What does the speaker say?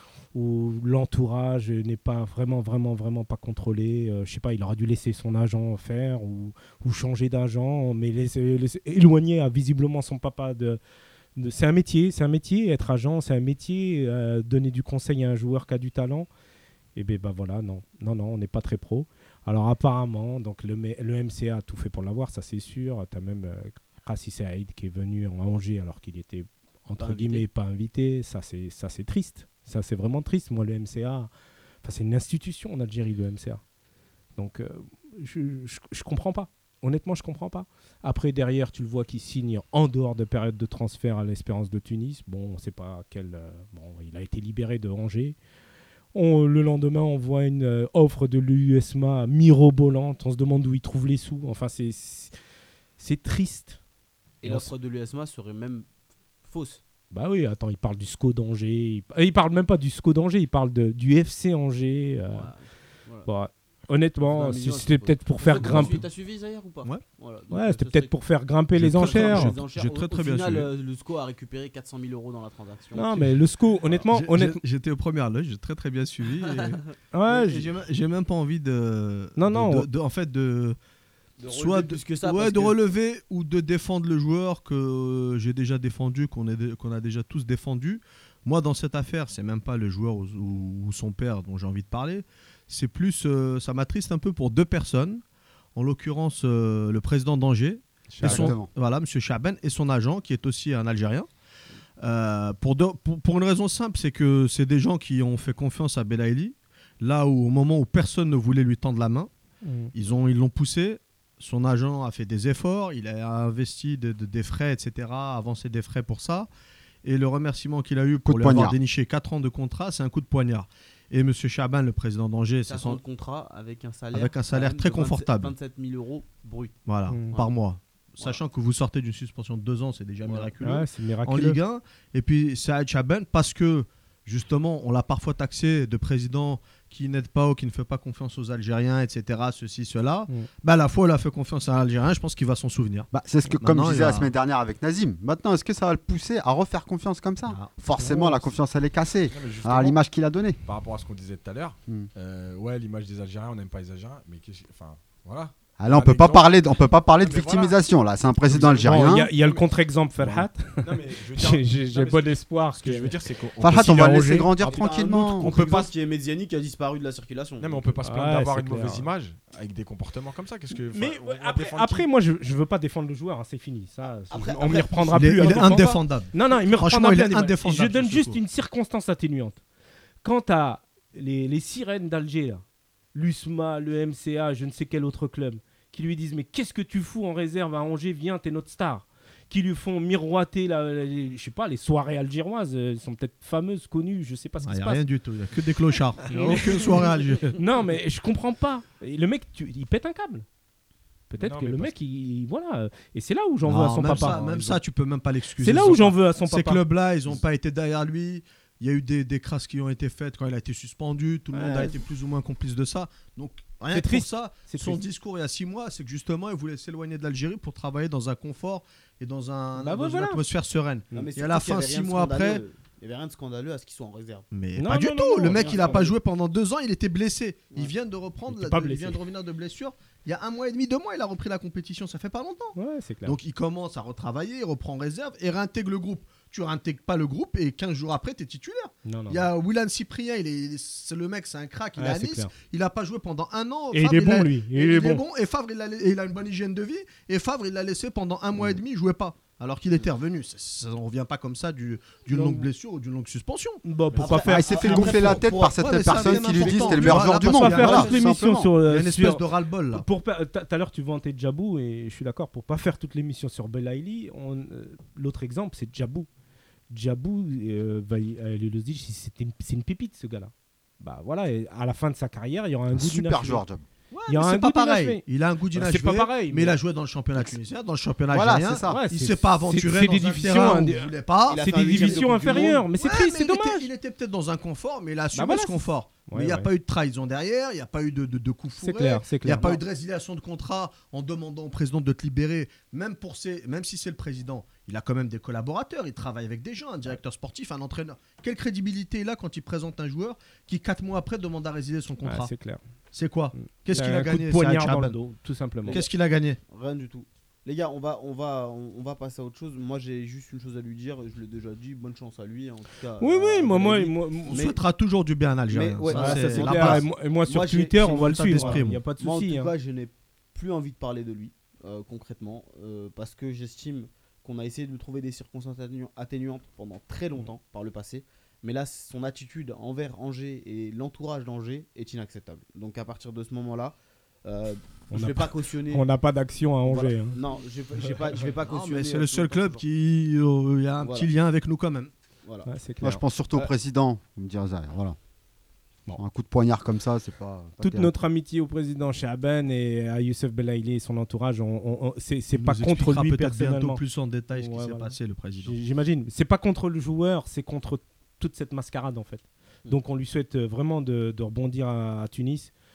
où l'entourage n'est pas vraiment, vraiment, vraiment pas contrôlé. Euh, je sais pas, il aurait dû laisser son agent faire ou, ou changer d'agent, mais laisser, laisser- éloigner euh, visiblement son papa de. de- C'est un métier, c'est un métier, être agent, c'est un métier, euh, donner du conseil à un joueur qui a du talent. Et ben bah voilà, non, non, non, on n'est pas très pro. Alors apparemment, donc le, M- le MCA a tout fait pour l'avoir, ça c'est sûr. Tu as même euh, Rassi Saïd qui est venu en Angers alors qu'il était entre invité. guillemets pas invité. Ça c'est ça c'est triste. Ça c'est vraiment triste. Moi le MCA, enfin, c'est une institution en Algérie le MCA. Donc euh, je, je, je comprends pas. Honnêtement, je comprends pas. Après, derrière, tu le vois qui signe en dehors de période de transfert à l'Espérance de Tunis. Bon, on sait pas quel. euh, bon, il a été libéré de Angers. On- le lendemain, on voit une euh, offre de l'USMA mirobolante. On se demande où il trouve les sous. Enfin, c'est c'est triste. Et l'offre de l'USMA serait même fausse. Bah oui, attends, il parle du SCO d'Angers. Il, euh, il parle même pas du SCO d'Angers, il parle de, du FC Angers. euh. Voilà. Bon, honnêtement, 20 millions, si- c'était c'est- peut-être pour faire T'as grimper. suivi- T'as suivi Zahir ou pas Ouais. Voilà, donc, Ouais, euh, c'était ce peut-être serait- pour faire grimper les très- enchères. Les enchères, J'ai au- très, très au bien final, suivi. euh, le SCO a récupéré 400 000 euros dans la transaction. Non, mais le SCO, honnêtement, J'ai- honnêtement. j'ai- J'étais aux premières loges, j'ai très très bien suivi. et- Ouais, Et j'ai- J'ai même- j'ai même pas envie de. Non, de- non. de- de- en fait, de. De relever soit de, plus que ça, ouais, parce de que- relever ou de défendre le joueur que euh, j'ai déjà défendu, qu'on est- qu'on a déjà tous défendu. Moi, dans cette affaire, c'est même pas le joueur ou, ou- ou son père dont j'ai envie de parler. C'est plus. euh, ça m'attriste un peu pour deux personnes. En l'occurrence, euh, le président d'Angers et son- Exactement. voilà, Monsieur Chaben et son agent, qui est aussi un Algérien. Euh, pour, deux- pour, pour une raison simple, c'est que c'est des gens qui ont fait confiance à Belaïli, là où au moment où personne ne voulait lui tendre la main, Mm. ils ont ils l'ont poussé. Son agent a fait des efforts, il a investi de- de- des frais, etc., avancé des frais pour ça. Et le remerciement qu'il a eu de pour lui avoir poignard. déniché 4 ans de contrat, c'est un coup de poignard. Et Monsieur Chaban, le président d'Angers, c'est 400 000 son, de contrat avec un salaire, Avec un quand salaire même très de 27 confortable. 27 000 euros brut. voilà, Mm. par mois. Sachant que vous sortez d'une suspension de 2 ans, c'est déjà miraculeux. Ouais, c'est en miraculeux. Ligue 1. Et puis Saad Chaban, parce que justement, on l'a parfois taxé de président qui n'aide pas ou qui ne fait pas confiance aux Algériens, etc., ceci, cela. Mm. Bah, à la fois, il a fait confiance à un Algérien, je pense qu'il va s'en souvenir. Bah, c'est ce que, comme Maintenant, je il disais la a- semaine dernière avec Nazim, maintenant, est-ce que ça va le pousser à refaire confiance comme ça Ah. Forcément, la confiance, elle est cassée. Non, mais justement, À l'image qu'il a donnée. par rapport à ce qu'on disait tout à l'heure, Hmm. euh, ouais, l'image des Algériens, on n'aime pas les Algériens, mais qu'est-ce que- enfin, voilà. Ah, là, on peut pas Par parler, de- on peut pas Ah, parler de Mais voilà. victimisation. Là, c'est un président Bon, Bon, Il algérien. y, a- il y a le contre-exemple Ferhat. Non, mais je veux dire- J'ai- J'ai non, j'ai mais bon ce- espoir. Ce que je veux dire, c'est qu'on on Farhat, peut on va s'y le laisser arranger. grandir Ah, un tranquillement. autre On peut contre-exemple pas- qui est Meziani qui a disparu de la circulation. Non mais on peut pas se plaindre Ouais, d'avoir c'est une clair. mauvaise image avec des comportements comme ça. Qu'est-ce que Mais enfin, ouais, on- on après, défend qui après, moi, je, je veux pas défendre le joueur, hein, c'est fini. Ça, Après- on m'y après- reprendra il est, plus. il hein, est je pense pas. indéfendable. Non, non, il me Franchement, reprendra il bien est des balles. indéfendable, Je donne ce juste coup. une circonstance atténuante. Quant à les, les sirènes d'Alger, là, l'USMA, le MCA, je ne sais quel autre club, qui lui disent Mais qu'est-ce que tu fous en réserve à Angers Viens, t'es notre star. Qui lui font miroiter, la, la- les- je sais pas, les soirées algéroises, euh, elles sont peut-être fameuses, connues, je sais pas ce Il qui n'y se a passe. rien du tout, il n'y a que des clochards. Il n'y a aucune soirée algérienne. Non, mais je comprends pas. Et le mec, tu- il pète un câble. Peut-être Non, que mais le parce- mec, il, il- voilà. Et c'est là où j'en veux à Non, son même papa. Ça, même ça, tu peux même pas l'excuser. c'est là où j'en veux à son Ces papa. clubs-là, ils n'ont pas été derrière lui. Il y a eu des, des crasses qui ont été faites quand il a été suspendu. Tout le monde Ouais. a été plus ou moins complice de ça. Donc, rien C'est que pour triste. ça, C'est son triste. discours il y a six mois, c'est que justement, il voulait s'éloigner de l'Algérie pour travailler dans un confort et dans, un, Bah dans ouais, une voilà. atmosphère sereine. Mm. Non, mais Et surtout à la qu'il y fin, avait rien six de mois après- scandaleux. Il n'y avait rien de scandaleux à ce qu'ils soient en réserve. Mais Non, pas du non, tout. non, le non, mec, bien il a sûr. pas joué pendant deux ans. Il était blessé. Il Ouais. vient de reprendre, Il était la- pas de- il blessé. vient de revenir de blessure. Il y a un mois et demi, deux mois, il a repris la compétition. Ça fait pas longtemps. Ouais, c'est clair. Donc il commence à retravailler, il reprend réserve et réintègre le groupe. Tu réintègres pas le groupe et 15 jours après, tu es titulaire. Non, non, Il y a Willan Cyprien, il est, c'est le mec, c'est un crack, il Ouais, est à c'est Nice, clair. il a pas joué pendant un an. Et Favre, il est bon, a- lui. Il, il est, est bon. bon, et Favre, il a, il a une bonne hygiène de vie, et Favre, il l'a laissé pendant un mois et demi, il jouait pas. Alors qu'il était revenu. Ça- ça- on revient pas comme ça du- d'une Non. longue blessure ou d'une longue suspension. Bon, pour pas Après- Ah, faire. il s'est fait Après, gonfler la pour- tête pour- par ouais, certaines mais ça, personnes c'est qui lui important. disent t'es le Tu meilleur vois, joueur là, du parce monde. Pour pas qu'il y a- faire voilà, toute l'émission simplement. sur. Il y euh, a une espèce sur- de ras-le-bol là. Pour pa- Tout à l'heure, tu vantais Djabou et je suis d'accord. Pour pas faire toute l'émission sur Belaïli, on, euh, l'autre exemple, c'est Djabou. Djabou, euh, va y- euh, le Lozich, c'était une- c'est une pépite, ce gars-là. Bah voilà, et à la fin de sa carrière, il y aura un Un goût Super d'inachevé. joueur, Job. Ouais, Il y a mais un c'est pas goût d'inachevé. pareil. Il a un goût d'inachevé. pas pareil, Mais mais- il a joué dans le championnat tunisien, dans le championnat Voilà, algérien. c'est ça. Ouais, Il c'est- s'est pas c'est- aventuré c'est dans un des hein. visions terrain où indi- il voulait pas. Il a C'est fait un des huitième de divisions Coupe du inférieures, Monde. mais c'est Ouais, triste, mais c'est il était- dommage. Bah Il était peut-être dans un confort, mais il a assumé voilà, ce confort. c'est- mais il n'y a Ouais, pas eu de trahison derrière, il n'y a pas eu de, de, de coup C'est fourré. clair, c'est Il n'y clair. a pas eu de résiliation de contrat en demandant au président de te libérer, même, pour ses, même si c'est le président. Il a quand même des collaborateurs, il travaille avec des gens, un directeur sportif, un entraîneur. Quelle crédibilité il a quand il présente un joueur qui, quatre mois après, demande à résider son Ouais, contrat c'est clair. C'est quoi Mm. Qu'est-ce qu'il Un a coup de gagné ça, poignard Chaban dans le dos, tout simplement. Qu'est-ce qu'il a gagné Rien du tout. Les gars, on va, on va, on, on va passer à autre chose. Moi, j'ai juste une chose à lui dire. Je l'ai déjà dit. Bonne chance à lui, en tout cas. Euh, Oui, à- oui, à moi, moi, Delaney. moi, On mais- souhaitera toujours du bien à l'Algérien. Mais, Euh, ouais, Ça, voilà, c'est ça, c'est la Et clair. base. là, et moi, et moi, sur Moi, j'ai- Twitter, j'ai on mon va le état suivre. d'esprit, Il moi. n'y a pas de Moi, en souci. tout hein. cas, je n'ai plus envie de parler de lui, euh, concrètement, euh, parce que j'estime qu'on a essayé de lui trouver des circonstances atténu- atténuantes pendant très longtemps Mm. par le passé. Mais là, son attitude envers Angers et l'entourage d'Angers est inacceptable. Donc, à partir de ce moment-là, euh, On je a vais pas cautionner. On n'a pas d'action à Angers. Voilà. hein. Non, je vais- je vais pas, je vais pas Non, Ah, cautionner. mais c'est euh, le seul tout le club temps ce genre. qui euh, il y a un Voilà. petit lien avec nous quand même. Voilà. Ouais, c'est Moi, clair. je pense surtout Ouais. au président. Il me dit Azaïr, voilà. Euh, Bon. Un coup de poignard comme ça, c'est pas. pas Toute terrible. notre amitié au président Chaban et à Youssef Belaïli et son entourage, on, on- on- c'est c'est Il pas nous contre expliquera lui peut-être bientôt personnellement. plus en détail ce qui Ouais, s'est voilà. passé, le président. J- J'imagine. C'est pas contre le joueur, c'est contre toute cette mascarade en fait. Mm. Donc on lui souhaite euh, vraiment de, de rebondir à, à Tunis.